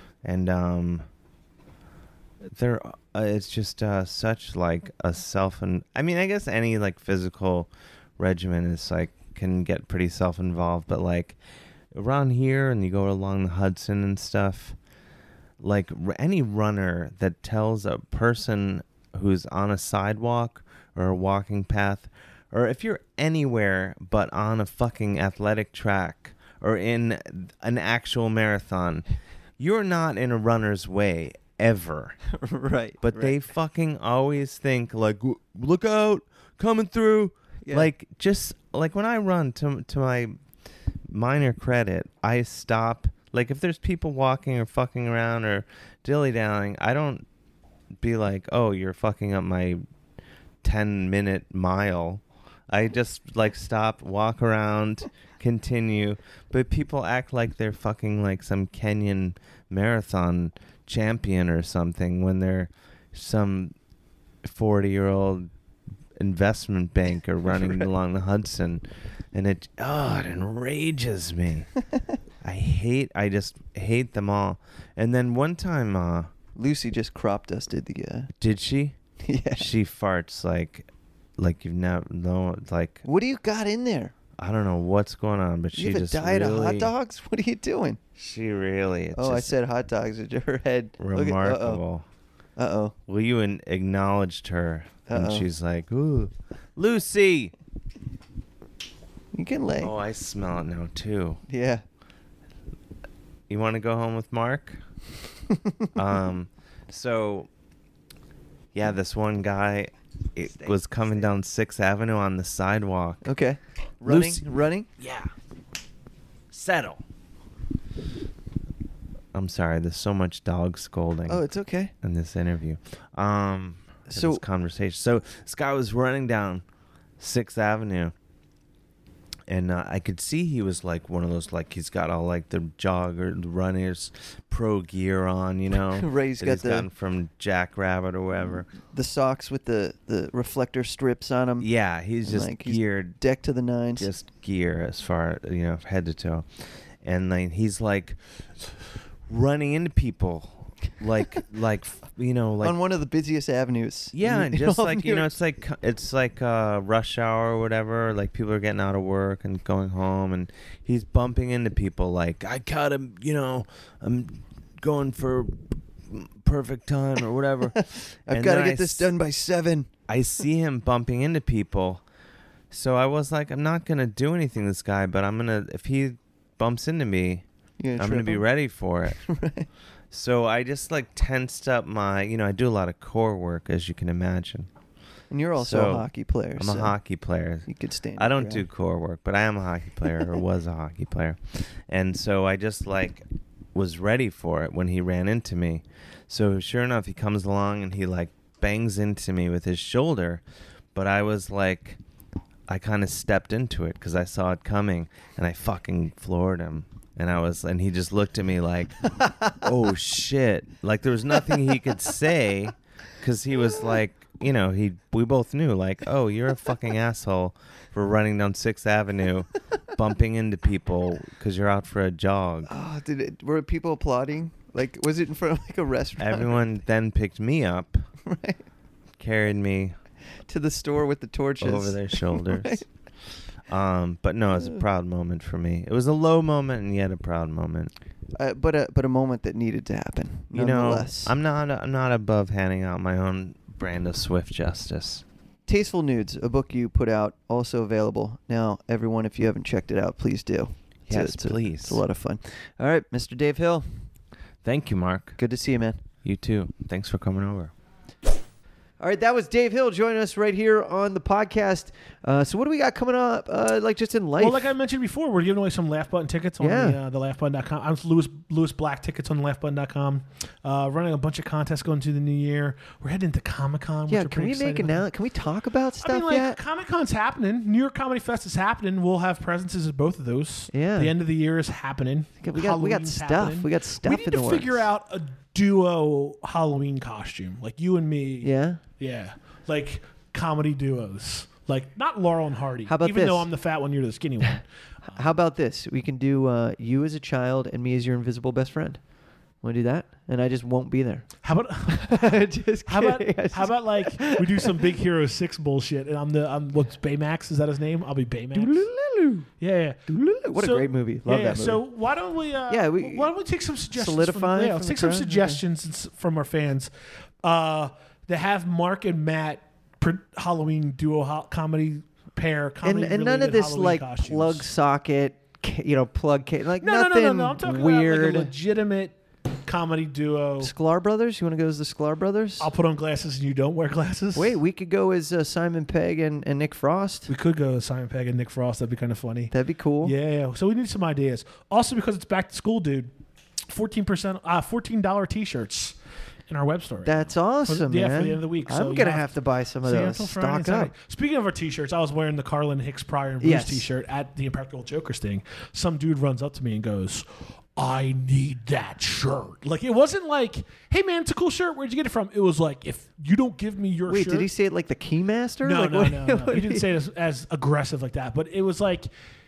And um there uh, it's just uh such like a self and I mean, I guess any like physical regimen is like can get pretty self-involved, but like around here and you go along the Hudson and stuff, like r- any runner that tells a person who's on a sidewalk or a walking path or if you're anywhere but on a fucking athletic track or in an actual marathon you're not in a runner's way ever right. but they fucking always think like "W- look out coming through Yeah. like just like when i run to to my minor credit i stop like if there's people walking or fucking around or dilly-dallying i don't be like oh you're fucking up my 10 minute mile i just like stop walk around continue but people act like they're fucking like some kenyan marathon champion or something when they're some 40 year old investment banker running Right. along the hudson and it oh it enrages me i hate i just hate them all and then one time uh Lucy just crop dusted the. Uh, did she yeah. she farts like like you've never no like What do you got in there? I don't know what's going on, but You she have a just diet really, of hot dogs? What are you doing? She really. It's oh, I just said hot dogs at her head. remarkable. Uh oh. Well, you an- acknowledged her, and Uh-oh. she's like, "Ooh, Lucy." You can lay. Oh, I smell it now too. yeah. You want to go home with Mark? um, so yeah, this one guy it was coming down Sixth Avenue on the sidewalk. Okay. Running. Lucy- Running. Yeah. Settle. I'm sorry. There's so much dog scolding. Oh, it's okay. in this interview. Um, in So- this conversation. So this guy was running down Sixth Avenue, and uh, I could see he was like one of those like he's got all like the jogger the runners pro gear on, you know, Right, he's that got the- Mm-hmm. gotten from Jack Rabbit or wherever. The socks with the the reflector strips on them. Yeah, he's just geared Deck to the nines. just gear as far you know head to toe and then he's like running into people like like you know like on one of the busiest avenues. yeah in- and in just all of like New you know York it's like it's like uh rush hour or whatever like people are getting out of work and going home and he's bumping into people like i caught him you know i'm going for perfect time or whatever I've And got to then get I this s- done by seven. I see him bumping into people. So I was like, I'm not gonna do anything to this guy, but I'm gonna if he bumps into me, You I'm gonna trip be 'em? ready for it. right. So I just like tensed up my you know, I do a lot of core work as you can imagine. And you're also a So, hockey player. I'm a so hockey player. You could stand. I your don't do ground. core work, but I am a hockey player or was a hockey player. And so I just like was ready for it when he ran into me. So sure enough, he comes along and he like bangs into me with his shoulder, but I was like I kind of stepped into it cuz I saw it coming and I fucking floored him. And I was and he just looked at me like oh shit. Like there was nothing he could say because he was like, you know, he we both knew like, oh, you're a fucking asshole for running down Sixth Avenue, bumping into people because you're out for a jog. Oh, did it? Were people applauding? Like, was it in front of like a restaurant? Everyone then picked me up, right carried me to the store with the torches over their shoulders. Right. Um, but no, it was a proud moment for me. It was a low moment and yet a proud moment. Uh, but a but a moment that needed to happen. You know, nonetheless. I'm not I'm not above handing out my own brand of swift justice. Tasteful Nudes, a book you put out, also available now. Everyone, if you haven't checked it out, please do. It's a- Yes, it's a- please. it's a lot of fun. All right, Mr. Dave Hill, Thank you, Mark. good to see you, man. You too. Thanks for coming over. All right, that was Dave Hill joining us right here on the podcast. Uh, so what do we got coming up? Uh, like just in life. Well, like I mentioned before, we're giving away some Laugh Button tickets on Yeah. the, uh, the laughbutton.com. I'm Lewis, Lewis Black tickets on laughbutton.com. Uh, running a bunch of contests going into the new year. We're heading into Comic Con. yeah, can we make an now? Can we talk about stuff I mean, like yet? Comic Con's happening. New York Comedy Fest is happening. We'll have presences at both of those. Yeah. The end of the year is happening. We got- we got Halloween's stuff. happening. We got stuff We need in to the figure works. out a duo Halloween costume, like you and me. yeah. Yeah. Like comedy duos. Like not Laurel and Hardy. How about Even though this? I'm the fat one, you're the skinny one. How about this? We can do uh, you as a child and me as your invisible best friend. Want to do that? And I just won't be there. How about just how about kidding. I how about like we do some Big Hero Six bullshit and I'm the I'm what's Baymax is that his name? I'll be Baymax. Doodaloo. Yeah, yeah. Doodaloo. What So- a great movie. yeah, Love yeah. that movie. So why don't we? Uh, Yeah, yeah, we- why don't we take some suggestions? Solidify From, yeah, from take the some crowd? Okay. suggestions s- from our fans. Uh, to have Mark and Matt pr- Halloween duo ho- comedy pair. and, Comedy and none of this like costumes. plug socket, ca- you know, plug ca- like No, no, nothing no, no, no. I'm talking weird. about like a legitimate comedy duo. Sklar Brothers. You want to go as the Sklar Brothers? I'll put on glasses and you don't wear glasses. Wait, we could go as uh, Simon Pegg and, and Nick Frost. we could go Simon Pegg and Nick Frost. That'd be kind of funny. That'd be cool. Yeah, yeah. So we need some ideas. Also, because it's back to school, dude. Fourteen percent, uh, fourteen dollar T-shirts in our web store. right That's awesome, yeah, man. for the end of the week. I'm So you gonna have have, to buy some now. of So yeah, those. until Stock Friday and up. Saturday. Speaking of our T-shirts, I was wearing the Carlin Hicks Pryor and Bruce Yes. T-shirt at the Impractical Jokers thing. Some dude runs up to me and goes. I need that shirt. Like it wasn't like, "Hey man, it's a cool shirt. Where'd you get it from?" It was like, "If you don't give me your Wait, shirt, did he say it like the Keymaster? no, like, no, what- no, what no. did He didn't say it as, as aggressive like that, but it was like,